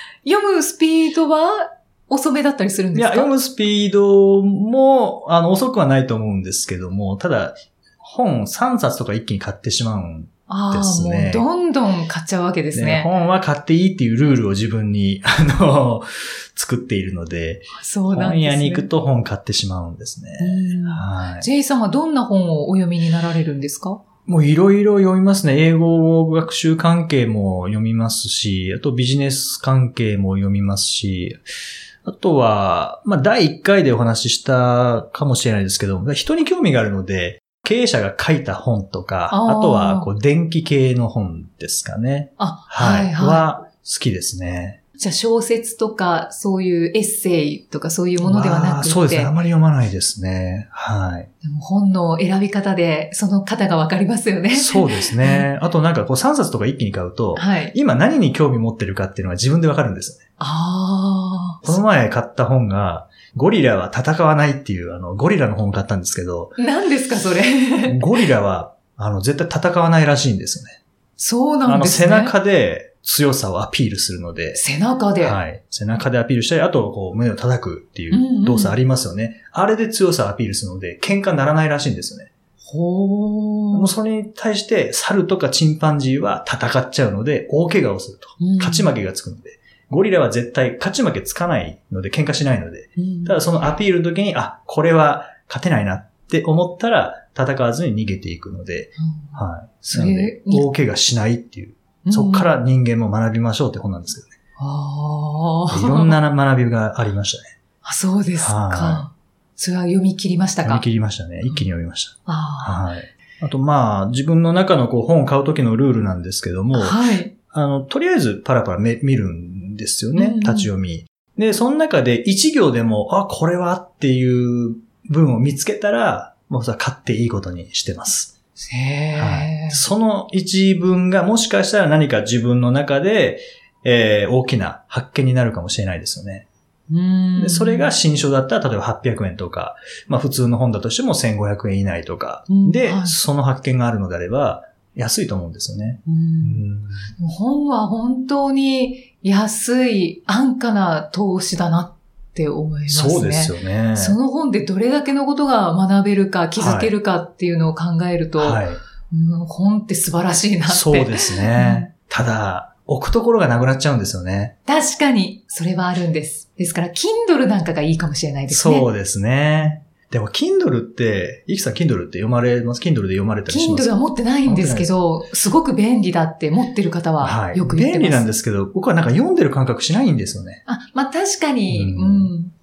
読むスピードは遅めだったりするんいですや、か読むスピードも、あの、遅くはないと思うんですけども、ただ、本3冊とか一気に買ってしまうんああ、ですねもうどんどん買っちゃうわけでですすね。ね。本は買っていいっていうルールを自分に、 あの、作っているので、そうなん本です、ね。屋に行くと本買ってしまうんですね。うんはい。 J さんはどんな本をお読みになられるんですかもういろいろ読みますね。英語学習関係も読みますし、あとビジネス関係も読みますし、あとは、まあ、第1回でお話ししたかもしれないですけど、人に興味があるので、経営者が書いた本とか、あーあとは、こう、電気系の本ですかね。あ、は。はいい、ははい、好きですね。じゃあ小説とか、そういうエッセイとかそういうものではまなあくて、そうですね。あまり読まないですね。はい。でも本の選び方でその方がわかりますよね。そうですね。あとなんかこう3冊とか一気に買うと、はい。今何に興味持ってるかっていうのが自分でわかるんですよね。あこの前買った本が、ゴリラは戦わないっていう、あの、ゴリラの本を買ったんですけど、あ、なんですかそれ。ゴリラは、あの、絶対戦わないらしいんですよね。そうあなんの、です背ね。。中で強さをアピールするので、背中で。はい。背中でアピールしたり、あと、こう、胸を叩くっていんううんう動作ありますよね。あれで強さをアピールするので、喧嘩にならないらしいんですよね。ほもーうそれに対して、猿とかチンパンジーは戦っちゃうので、大怪我をすると。うん勝ち負けがつくので。ゴリラは絶対勝ち負けつかないので、喧嘩しないので。うんただそのアピールの時に、あ、これは勝てないなって思ったら、戦わずに逃げていくので、うんはい。そなれので、に大怪我しないっていう。そこか。うんら人間も学びましょうって本なんですけああ。どね。いろんな学びがありましたね。あ、そうですはか。それは読み切りました読みか切りましたね。一気に読みました。あはい。あと、まあ、自分の中のこう本を買う時のルールなんですけどあ。も、はい。あの、とりあえずパラパラめ見るんですよね、うんうん立ち読み。で、その中で一行でも、あ、これはっていう文を見つけたら、もうさ、買っていいことにしてます。へはえい、。その一文がもしかしたら何か自分の中で、えー大きな発見になるかもしれないですよね。うんでそれが新書だったら、例えば800円とか、まあ普通の本だとしても1500円以内とかうん、で、はいその発見があるのであれば、安いと思うんですよね。ううんん本は本当に安い安価な投資だなって思いますね。そうですよね。その本でどれだけのことが学べるか、気づけるかっていうのを考えると、はい。うん本って素晴らしいなって。そうですね。ただ、置くところがなくなっちゃうんですよね。確かに、それはあるんです。ですから、Kindle なんかがいいかもしれないですね。そうですね。でも、Kindle って、いきさん Kindle って読まれます ?Kindle で読まれたりします Kindle は持ってないんですけど、すごく便利だって持ってる方はよく言ってます。便利なんですけど、僕はなんか読んでる感覚しないんですよね。あ、まあ確かに、ううんん。